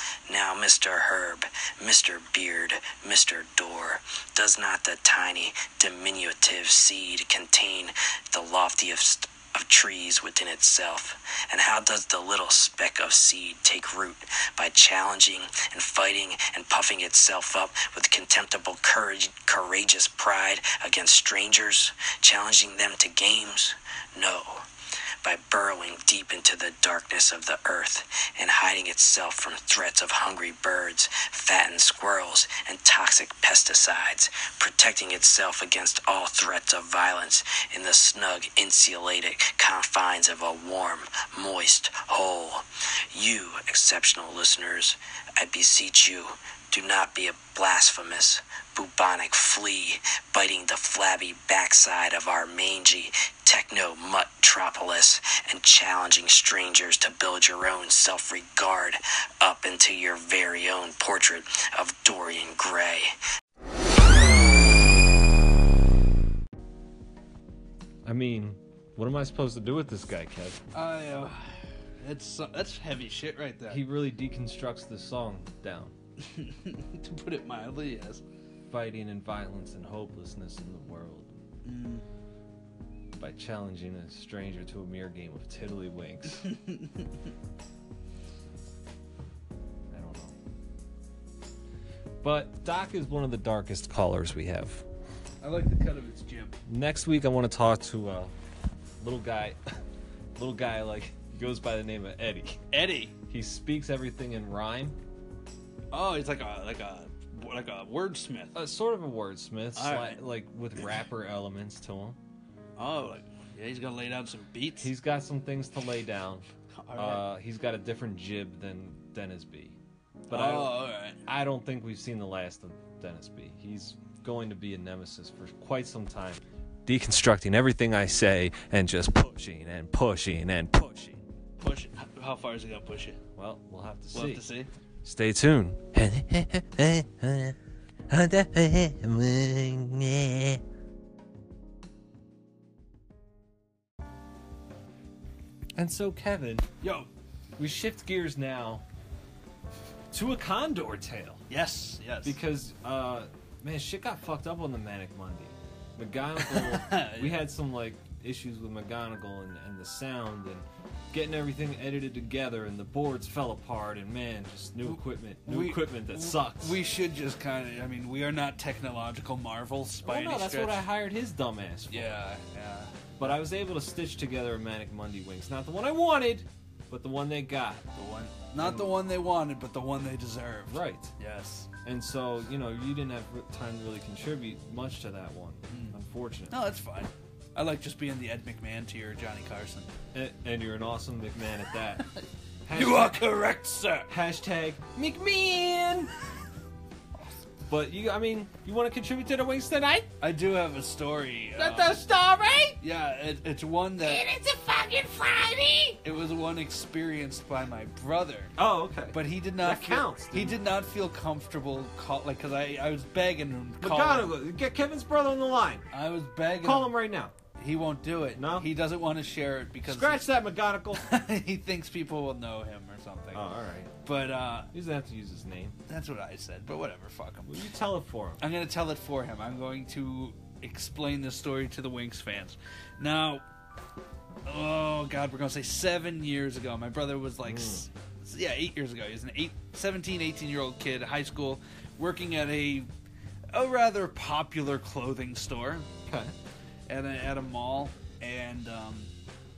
Now, Mr. Herb, Mr. Beard, Mr. Door, does not the tiny, diminutive seed contain the loftiest of trees within itself? And how does the little speck of seed take root? By challenging and fighting and puffing itself up with contemptible courage, courageous pride against strangers, challenging them to games? No by burrowing deep into the darkness of the earth and hiding itself from threats of hungry birds, fattened squirrels, and toxic pesticides, protecting itself against all threats of violence in the snug, insulated confines of a warm, moist hole. You, exceptional listeners, I beseech you, do not be a blasphemous, bubonic flea biting the flabby backside of our mangy techno mutropolis and challenging strangers to build your own self regard up into your very own portrait of Dorian Gray. I mean, what am I supposed to do with this guy, Kev? I, uh, that's that's heavy shit right there. He really deconstructs the song down. to put it mildly, yes. Fighting and violence and hopelessness in the world. Mm. By challenging a stranger to a mere game of tiddlywinks. I don't know. But Doc is one of the darkest callers we have. I like the cut of its jib. Next week, I want to talk to a little guy. Little guy, like, goes by the name of Eddie. Eddie. He speaks everything in rhyme. Oh, he's like a like a like a wordsmith. uh, sort of a wordsmith, All sli- right. like with rapper elements to him. Oh, like yeah, he's gonna lay down some beats. He's got some things to lay down. All right. Uh, he's got a different jib than Dennis B. But oh, I, don't, all right. I don't think we've seen the last of Dennis B. He's going to be a nemesis for quite some time, deconstructing everything I say and just pushing and pushing and pushing. Push. It. How- How far is he gonna push it? Well, we'll have to see. We'll have to see. Stay tuned. And so, Kevin, Yo. we shift gears now to a condor tale Yes. Yes. because, uh, man, shit got fucked up on the Manic Monday. McGonagall, we had some like issues with McGonagall and, and the sound and getting everything edited together, and the boards fell apart, and man, just new equipment, new We- equipment that w- sucks. We should just kind of. I mean, we are not technological marvels by Well, any Oh, no, that's stretch. what I hired his dumbass for. Yeah. Yeah. But I was able to stitch together a Manic Monday wings. Not the one I wanted, but the one they got. The one. Not the one they wanted, but the one they deserved. Right. Yes. And so, you know, you didn't have re- time to really contribute much to that one, Mm. unfortunately. No, that's fine. I like just being the Ed McMahon tier Johnny Carson. And, and you're an awesome McMahon at that. Hashtag, You are correct, sir. Hashtag McMahon! But you, I mean, you want to contribute to the wings tonight? I do have a story. uh, That's a story! yeah, it, it's one that It's a fucking Friday! it was one experienced by my brother. Oh, okay. But he did not That feel, counts, He dude. did not feel comfortable call like because I I was begging him. to Call him. McGonagall, get Kevin's brother on the line. I was begging. Call him. him right now. He won't do it. No? he doesn't want to share it because Scratch that, McGonagall. he thinks people will know him or something. Oh, all right. But uh, He doesn't have to use his name. that's what I said. But whatever, fuck him. Will you tell it for him? I'm gonna tell it for him. I'm going to explain this story to the Winx fans. Now, oh god, we're gonna say seven years ago. My brother was like, s yeah, eight years ago. He was an eight, 17, 18 year old kid, high school, working at a a rather popular clothing store Okay. at a, at a mall, and um,